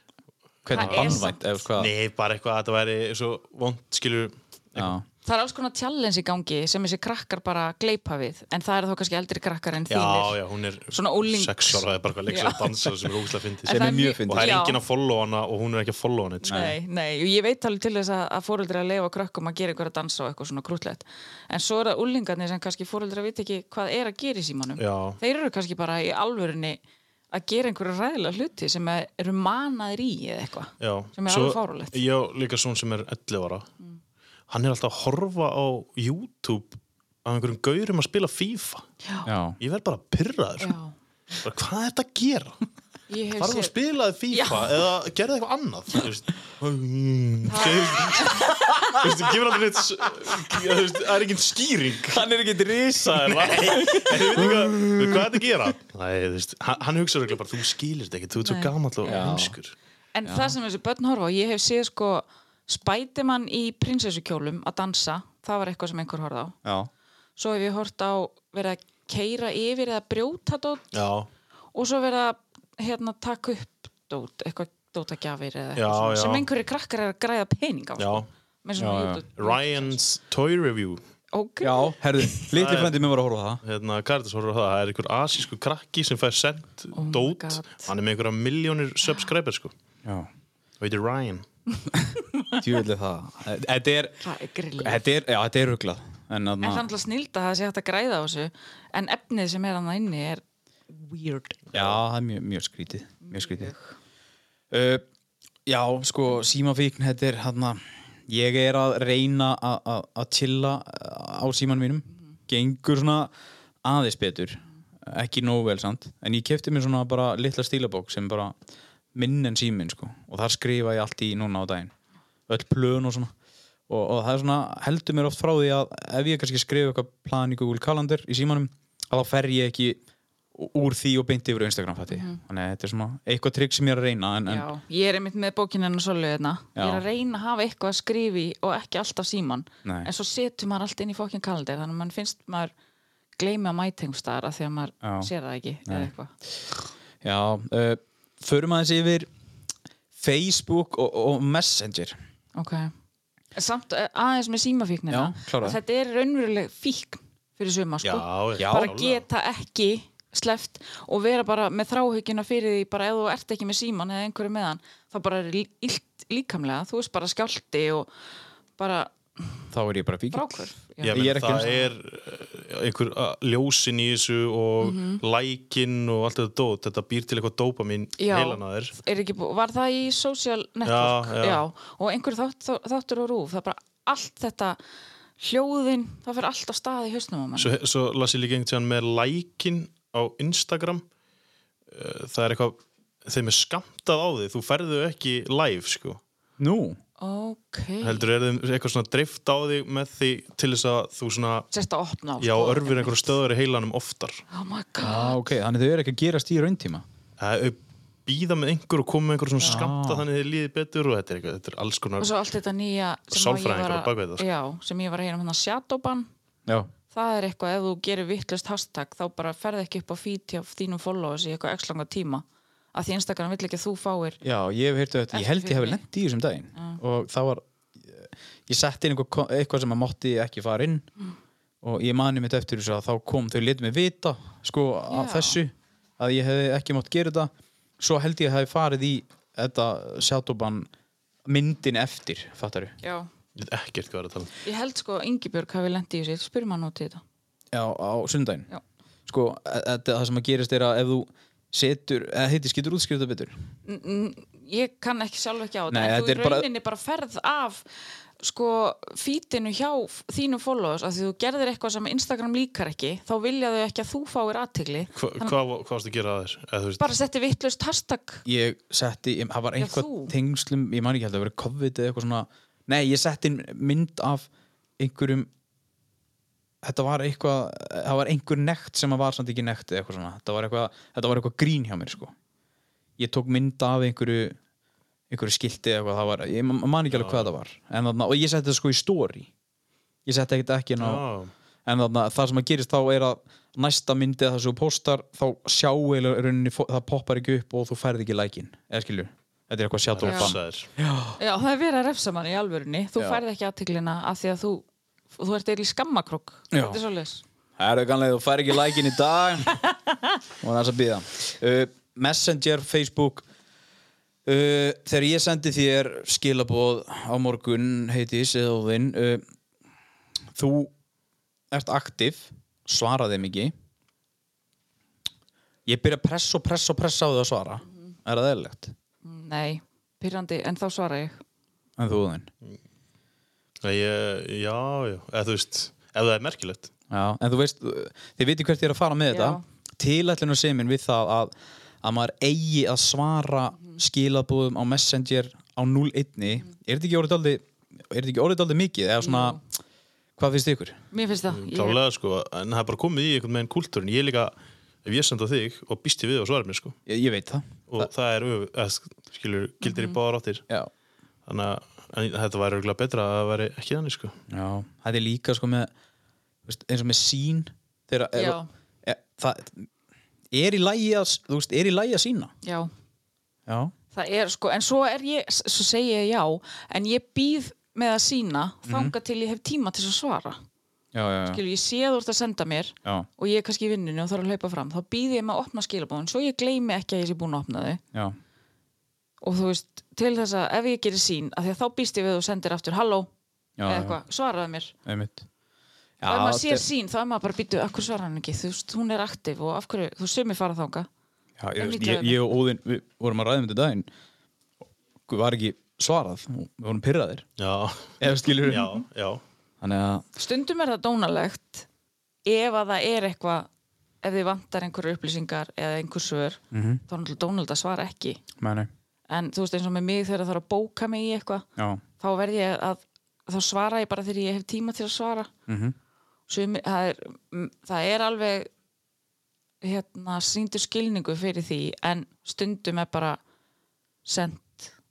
hvernig Það er bannvænt samt- eða hvað Nei, bara eitthvað að þetta væri svo vond skilur Já. Það er alls konar challenge í gangi sem þessi krakkar bara gleipa við, en það eru þá kannski eldri krakkar en Já, þínir. já, hún er Svona úlings. sex ára eða bara eitthvað leiksar Já. að dansa sem er ógustlega fyndið En Sem er mjög og fyndið. það er já. enginn að follow hana og hún er ekki að follow hana sko. Nei, nei, og ég veit alveg til þess að, að fóreldri að leifa krökkum að gera einhverja dansa og eitthvað svona krútlegt. En svo er það úlingarnir sem kannski fóreldri að vita ekki hvað er að gera í símanum. Já, Þeir eru kannski bara í alvörinni að gera einhverja ræðilega hluti sem að eru manaðir í eða eitthvað. já Sem er Svo- alveg fáránlegt. Mm. Já, líka svona sem er 11 ára Hann er alltaf að horfa á YouTube af einhverjum gaurum að spila FIFA Já. Ég verð bara að pyrra þér Já, bara, hvað er þetta að gera? ég hef Farðu að séð... spilaði FIFA eða gerði eitthvað annað þú veist. Þú veist, þú gefur aldrei neitt s- þú veist, það er engin skýring hann er ekki risa það er það en ég veit ekki hvað, þú veist, hvað er þetta að gera Nei, þú veist, hann, hann hugsaður ekki bara þú skilir þetta ekki, þú ert svo Nei. gamall og Já. heimskur En það sem þessi börn horfa á, ég hef séð sko spætimann í prinsessukjólum að dansa, það var eitthvað sem einhver horfa á. já Svo hef ég hort á verið að keira yfir eða brjóta dót já, og svo verið að hérna, taka upp dót, eitthvað dótagjafir eða Já, eitthvað svona, já. sem einhverju krakkar er að græða pening á. já Með svona Já, já. YouTube. Ryan's Toy Review Ok. Já, herðu, litli Það er- frendi minn var að horfa á það hérna, hvað er þetta svo horfður á það, það er einhver asísku krakki sem fær sendt Oh my dót God. hann er með einhverja miljónir subscriber sko Já, og heitir Ryan Tjúvillig það. Þetta er, Það er grillið. þetta er, já, þetta er ruglað. En En það er þarna, náttúrulega snild að það sé hægt að græða á þessu en efnið sem er hann inni er weird. já, það er mjög, mjög skrítið, mjög skrítið. Uh, já, sko, símafíkn, þetta er hérna, ég er að reyna að- að að chilla uh, á símanum mínum. Gengur svona aðeins betur, ekki nógu vel samt. En ég kefti mér svona bara litla stílabók sem bara minn en síminn, sko. Og þar skrifa ég allt í núna á daginn. Öll plön og svona. og, og það er svona, heldur mér oft frá því að ef ég kannski skrifa eitthvað plan í Google Calendar í símanum, að þá fer ég ekki ú- úr því og beint yfir á Instagram fætti. Þannig að þetta er svona eitthvað trygg sem ég er að reyna en, en Já, ég er einmitt með bókinu hennar svolítið hérna. Ég er Já. að reyna að hafa eitthvað að skrifi og ekki alltaf síman. Nei. En svo setur maður allt inn í fókinn kaldir þannig að mann finnst maður gleymi að mætingstara þegar maður Já. sér það ekki eða eitthvað. já, uh, förum aðeins yfir Facebook og, og Messenger. Ok. En Samt eh, aðeins með símafíknina. Já, kláraðu. Þetta er raunveruleg fíkn fyrir suma, sko. Já, já, bara klálega. geta ekki sleft og vera bara með þráhugina fyrir því bara ef þú ert ekki með síman eða einhverju með hann þá bara er illt líkamlega þú veist bara skjálti og bara Þá er ég bara fíkil. brákur Já, Ég menn, er ekki það einu er uh, einhver uh, ljósin í þessu og Mhm. mm og allt þetta dót þetta býr til eitthvað dópamin Já. heilan að þér er ekki búið, var það í social network Já, já. og einhver þátt, þó- þáttur og rúf það er bara allt þetta hljóðin, það fyrir allt á stað í hausnum á mann svo, svo las ég líka einhvern tíðan með lækin á Instagram Uh, það er eitthvað þeim er skamtað á þig, þú ferðu ekki live sko, Nú, ok, heldur er þeim eitthvað svona dreift á þig með því til þess að þú svona, sérst að opna á já, sko. örfir einhverju stöður í heilanum oftar oh my god, ah, ok, þannig þau eru ekki að gerast í rauntíma. það er býða með einhver og koma með einhver svona skamta þannig þið líði betur og þetta er, eitthvað, þetta er alls og konar svo allt þetta nýja sem að ég Sálfræðingar var á bak við að, þetta, sko. já, sem ég var að heyra um hérna shadowban Já, það er eitthvað, ef þú gerir vittlust hashtag þá bara ferð ekki upp á feed hjá þínum followers í eitthvað x langa tíma að því Instagram vill ekki að þú fáir já, ég hef heyrtu þetta, ég held ég Eftir hef fyrir. lent í þessum daginn og það var, ég setti inn eitthvað, eitthvað sem að mátti ekki fara inn Mm. og ég mani mitt eftir þessu að þá kom, þau litum mig vita sko að Já. þessu að ég hef ekki mátt gera þetta svo held ég að hef farið í þetta sjáttóban myndin eftir, fattar þú? já. Ég veit ekkert hvað er að tala um. ég held sko að Ingibjörg hafi lendi í þessu spyrum hann út í þetta Já, á sundaginn Já. sko, e- þetta það sem að gerist er að ef þú setur, eða heiti skýtur útskrifta betur N- n- ég kann ekki sjálf ekki á þetta Nei, en þetta þú í er bara- rauninni bara ferð af sko feedinu hjá f- þínum followers að því þú gerðir eitthvað sem Instagram líkar ekki þá vilja þau ekki að þú fáir aðtigli Hva, hvað, hvað varst að gera að þér? Eða, þú veist, bara setti vittlust hashtag ég setti, ég- það var Já, einhvað þú. tengslum, ég man ekki held að vera COVID eða eitthvað svona, nei ég setti inn mynd af einhverjum þetta var eitthvað það var einhver nekt sem að var samt ekki nekt eða eitthvað svona, þetta var eitthvað, þetta var eitthvað grín hjá mér sko, ég tók mynd af einhverju, einhverju skilti eða eitthvað, það var, ég man- man ekki alveg hvað það var en þarna, og ég setti þetta sko í story ég setti ekkert ekki ná Já. en þarna, það sem að gerist þá er að næsta myndið það sem þú postar þá sjá eða rauninni, fó- það poppar ekki upp og þú færð ekki lækin, eða skilur þetta er eitthvað sjáttófan refsa þér. Já, það er verið að refsa mann í alvörunni. Þú Já. færð ekki aðtiklina af því að þú, þú ert eil í skammakrók. Já. Þetta er svolítið. það eru kannlega, þú færð ekki lækin í dag og það er þess að býða uh, Messenger, Facebook uh, þegar ég sendi þér skilaboð á morgun heitis eða óðinn uh, þú ert aktiv svara þeim ekki ég byrja að pressa og pressa og pressa á þau að svara er það eðlilegt? Nei, pyrrandi, en þá svara ég. En þú þinn Nei, ég- Já, já, eða þú veist, ef það er merkilegt. Já, en þú veist, þið viti hvert ég er að fara með þetta Tilætlinu semin við það að að maður eigi að svara Mhm. skilabúðum á Messenger á 0-1 Er þetta ekki orðið aldrei er þetta ekki orðið aldrei mikið eða svona hvað finnst ykkur? Mér finnst Mm, það. Ég, Klálega, sko, en það er bara komið í einhvern veginn kúltúrin. Ég líka, ef ég senda þig og býst ég við og svarar mér, sko. Ég, ég veit það Og það, er, öf- eða, sk- skilur, gildir Mhm. í báðar áttir. Já. Þannig að en þetta væri örgulega betra að það væri ekki þannig, sko. Já, þetta er líka sko með þú veist, eins og með sín þegar ef, Já. e, það er í lægi að þú veist, er í lægi að sína já, Já, það er sko, en svo er ég, s- svo segi ég já, en ég býð með að sína þanga til ég hef tíma til þess að svara. já, Mhm. já, já. Skilur, ég sé að þú ert að senda mér já, og ég er kannski í vinnunni og þarf að hlaupa fram. Þá býð ég með að opna skilabóðin, svo ég gleymi ekki að ég sé búin að opna þau. já. og þú veist, til þess að ef ég gerir sín að því að þá býst ég við og sendir aftur halló Já, eða já, eitthvað, svaraði mér einmitt. og ef maður þetta sér er- sín þá er maður bara býtu, af hverju svarar hann ekki þú veist, hún er aktiv og af hverju, þú sumir fara þanga Já, ég, En veist, líklega ég, ég og Óðinn, við vorum að ræða um þetta daginn og var ekki svarað og við vorum pyrraðir Já, eða skilur já, já. þannig að stundum er það dónalegt ef að það er eitthvað ef þið vantar einhverju upplýsingar eða einhver svör, Mhm. þá er náttúrulega dónald að svara ekki meni, en þú veist eins og með mig þegar það er að bóka mig í eitthvað já, þá verð ég að þá svara ég bara þegar ég hef tíma til að svara Mhm. Sumi, það, er, mm, það er alveg hérna síndur skilningu fyrir því en stundum er bara sendt